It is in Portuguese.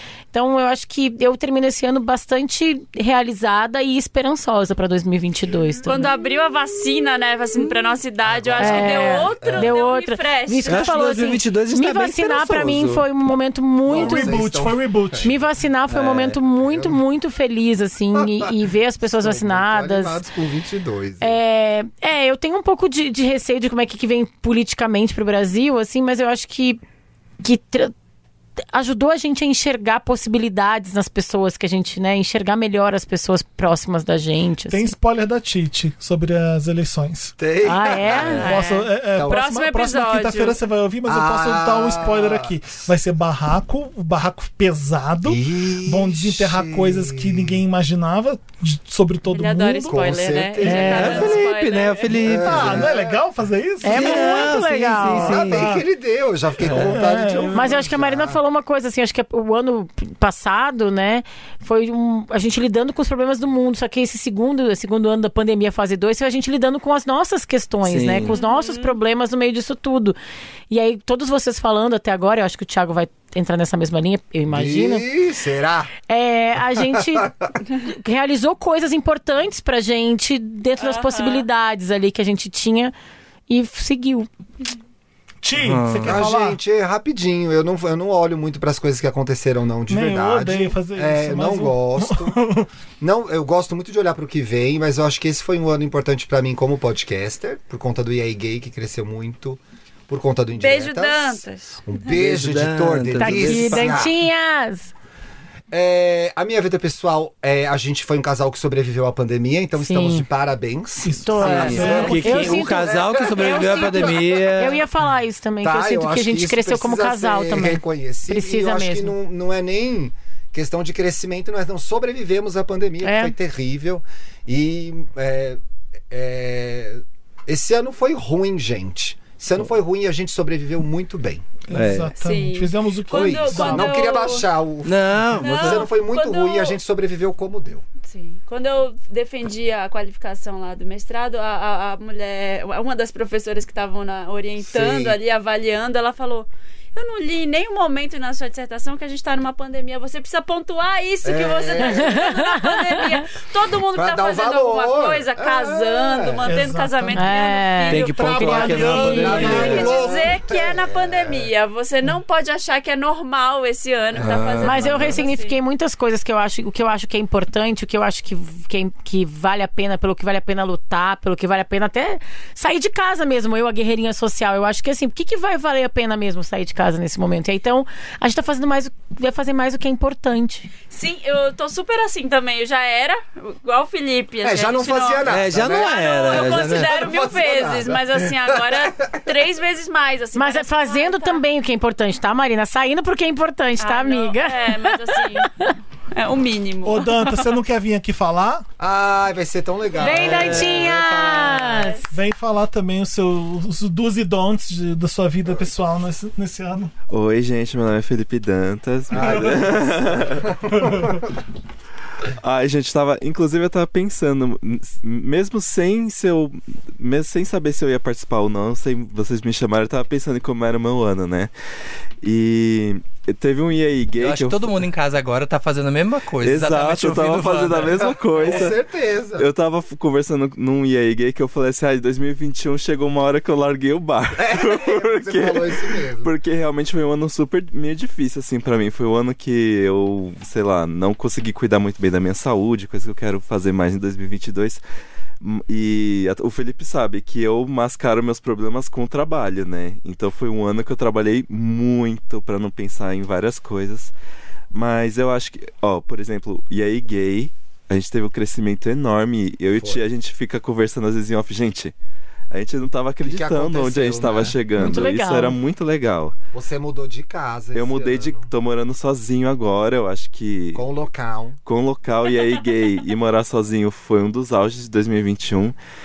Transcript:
Então eu acho que eu termino esse ano bastante realizada e esperançosa para 2022. também. Quando abriu a vacina, né? Vacina pra nossa idade, eu acho que deu outro. É, Deu um outra. refresh. Isso que Eu tu acho que falou, 2022 a assim, gente me tá bem vacinar para mim esperançoso. foi um momento muito Foi um Vocês reboot, estão- foi um reboot. Me vacinar é, foi um momento muito, muito feliz, assim, e, e ver as pessoas Muito vacinadas. Animados com 22. hein? É, é, eu tenho um pouco de, de receio de como é que que vem politicamente pro Brasil, assim, mas eu acho que, que tra- ajudou a gente a enxergar possibilidades nas pessoas que a gente, né, enxergar melhor as pessoas próximas da gente. Tem Assim. spoiler da Tite sobre as eleições. Tem. Ah, é? Posso, é, é, Então, próxima, próximo próxima episódio. quinta-feira você vai ouvir, mas eu posso Ah. dar um spoiler aqui. Vai ser barraco, um barraco pesado. Ixi. Vão desenterrar coisas que ninguém imaginava de- sobre todo Ele mundo. adora Com spoiler, né? certeza. Ele já tá É, dando o Felipe, spoiler. né? O Felipe. Ah, não é legal fazer isso? É Não, muito sim, legal. sim, Ainda sim. Ah, bem que ele deu, eu já fiquei É. com vontade de ouvir. Mas eu acho que a Marina já. falou uma coisa, assim, acho que o ano passado, né, foi um- a gente lidando com os problemas do mundo, só que esse segundo, segundo ano da pandemia, fase 2, foi a gente lidando com as nossas questões, Sim. né, com os nossos problemas no meio disso tudo. E aí, todos vocês falando até agora, eu acho que o Thiago vai entrar nessa mesma linha, eu imagino. Ih, será? É, a gente realizou coisas importantes pra gente dentro das possibilidades ali que a gente tinha e seguiu. Ti, você quer Ah, falar? gente, é rapidinho. Eu não, eu não olho muito pras coisas que aconteceram, não, de Nem, eu verdade. odeio fazer É, isso, eu mas não eu- gosto. não, eu gosto muito de olhar pro que vem, mas eu acho que esse foi um ano importante pra mim como podcaster, por conta do EA Gay, que cresceu muito, por conta do Beijo, Indiretas. Dantas. Um beijo, Beijo, editor Dantas. Tá aqui, delícia. Dantinhas! É, a minha vida pessoal, é, a gente foi um casal que sobreviveu à pandemia, então Sim. estamos de parabéns. tá? Estou. Isso, porque Eu Ah, que- sinto- o casal que sobreviveu eu à sinto- pandemia. Tá, Eu ia falar isso também, que Então, eu sinto acho que a gente isso cresceu como precisa casal ser também. Reconhecido. Precisa e eu acho que mesmo. não, não é nem questão de crescimento, nós não sobrevivemos à pandemia, É. que foi terrível. E é, é, esse ano foi ruim, gente. Esse ano foi ruim e a gente sobreviveu muito bem. É. Exatamente. Sim. Fizemos o que Quando- foi isso. quando não eu- queria baixar o. Não, Não. Esse ano foi muito quando- ruim e a gente sobreviveu como deu. Sim. Quando eu defendi a qualificação lá do mestrado, a, a, a mulher, uma das professoras que estavam na- orientando Sim. ali, avaliando, ela falou. Eu não li em nenhum momento na sua dissertação que a gente está numa pandemia. Você precisa pontuar isso que É. você está estudando na pandemia. Todo mundo que Pra está dar um fazendo valor. alguma coisa, É. casando, mantendo Exatamente. o casamento, É. criando Tem filho, que pontuar que é na Trabalhando, tem que pandemia. trabalhando. dizer que é na pandemia. Você não pode achar que é normal esse ano que tá fazendo. Mas eu uma coisa ressignifiquei muitas coisas que eu acho, o que eu acho que é importante, o que eu acho que, que, que vale a pena, pelo que vale a pena lutar, pelo que vale a pena até sair de casa mesmo, eu, a guerreirinha social. Eu acho que assim, o que, que vai valer a pena mesmo sair de casa nesse momento? E aí, então, a gente tá fazendo mais, o- vai fazer mais o que é importante. Sim, eu tô super assim também. Eu já era, igual o Felipe. É, assim, já a não gente fazia nada. É, já né? não era. Eu já não- considero não mil fazia vezes, nada. mas assim, agora três vezes mais. Assim, Mas é parece- fazendo Ah, tá. também o que é importante, tá, Marina? Saindo porque é importante, tá, Ah, não, amiga? É, mas assim, é o mínimo. Ô, Danta, você não quer vir aqui falar? Ai, vai ser tão legal. É, Vem, Dantinhas! Vem falar também os seus os do's e don'ts de- da sua vida pessoal nesse, nesse ano. Oi, gente, meu nome é Felipe Dantas. Ai, gente, tava. Inclusive, eu tava pensando, n- mesmo sem ser. o- Mesmo sem saber se eu ia participar ou não, sem vocês me chamaram, eu tava pensando em como era o meu ano, né? E teve um EA gay. Eu acho que eu- todo mundo em casa agora tá fazendo a mesma coisa. Exato, exatamente eu tava ouvindo né? É, fazendo a Wanda. mesma Com coisa. certeza. Eu tava f- conversando num EA gay que eu falei assim: ah, em 2021 chegou uma hora que eu larguei o bar. É, Você falou isso mesmo. Porque realmente foi um ano super meio difícil, assim, pra mim. Foi um ano que eu, sei lá, não consegui cuidar muito bem da minha saúde, coisa que eu quero fazer mais em 2022. Hum, E a- o Felipe sabe que eu mascaro meus problemas com o trabalho, né? Então foi um ano que eu trabalhei muito pra não pensar em várias coisas. Mas eu acho que, ó, por exemplo, e aí gay, a gente teve um crescimento enorme. Eu e o Foi. Tia, a gente fica conversando às vezes em off, gente. A gente não tava que acreditando onde a gente aconteceu, tava né? chegando. Muito legal. Isso era muito legal. Você mudou de casa. Eu esse mudei de. ano. tô morando sozinho agora, eu acho que. Com, Com local. local e aí gay e morar sozinho foi um dos auges de 2021.